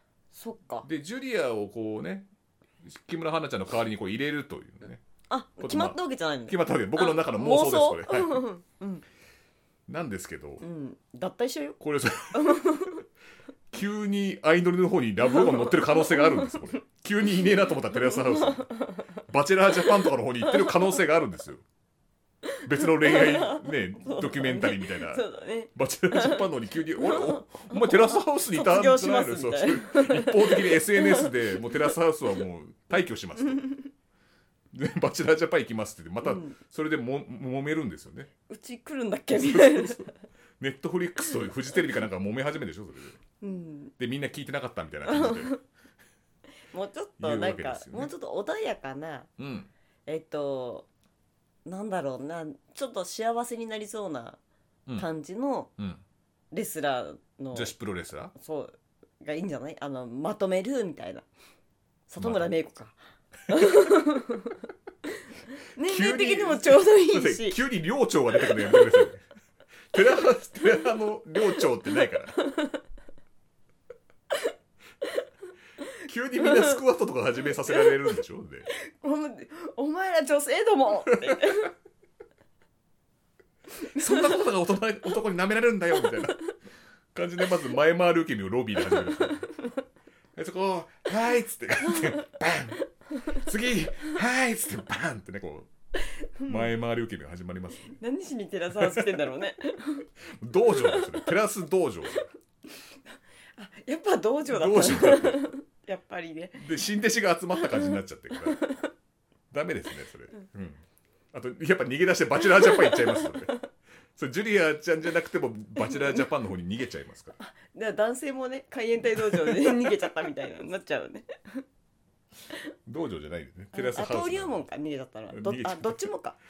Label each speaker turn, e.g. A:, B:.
A: そっか
B: でジュリアをこうね木村花ちゃんの代わりにこう入れるというね
A: あ
B: まあ
A: 決まったわけじゃないんだ
B: 決まったわけで僕の中の妄想ですこれ、はい
A: うんうん
B: なんですけど
A: うん脱退しようよ
B: これそ 急にアイドルの方にラブワゴン乗ってる可能性があるんですこれ急にいねえなと思ったらテレ朝ハウスにバチェラージャパンとかの方に行ってる可能性があるんですよ別の恋愛ねドキュメンタリーみたいな
A: そうだね
B: バチェラージャパンのに急に「おおお前テラスハウスにいた
A: 卒業します
B: んじゃ
A: み
B: な
A: た
B: い
A: い
B: のそうそう一方的に SNS でもうテラスハウスはもう退去しますとでバチェラージャパン行きますって言ってま
A: う
B: た
A: ん
B: それでも揉めるんですよね
A: うち来るんだっけみたいな
B: ネットフリックスとフジテレビかなんか揉め始めるでしょそれで
A: うん
B: でみんな聞いてなかったみたいな感じ で
A: もうちょっとなん
B: 言うわけ
A: か
B: ですよね
A: もうちょっと穏やかな
B: うん
A: えっとなんだろうなちょっと幸せになりそうな
B: うん
A: 感じの
B: うん
A: レスラーの
B: 女子プロレスラー
A: そうがいいんじゃないあのまとめるみたいな里村芽衣子か 年齢的にもちょうどいい
B: だって
A: し
B: 急に寮長が出てくるのやめてくださいねテラハテラハの寮長ってないから急にみんなスクワットとか始めさせられるんでしょで
A: ほんまお前ら女性 どもって
B: そんなことが男男に舐められるんだよみたいな感じでまず前回る受け身をロビーで始めるんですよでそこ「はい」っつってバン次「はい」っつってバンってねこう前回り受け身が始まりますね
A: 何しにテラスハウス来てんだろうね
B: 道場ですねテラス道場
A: やっぱ道場だ
B: 道
A: っ
B: 場
A: た
B: だった
A: やっぱりね
B: で新弟子が集まった感じになっちゃってるから ダメですねそれ、うん、あとやっぱ逃げ出してバチェラージャパン行っちゃいますよねそれジュリアちゃんじゃなくてもバチェラージャパンの方に逃げちゃいますから
A: だから男性もね海援隊道場で逃げちゃったみたいななっちゃうね
B: 道場じゃないんですねテラスハウス
A: あ
B: なんで
A: 登竜門か逃げちゃったのはど
B: 逃げちゃった
A: あどっちもか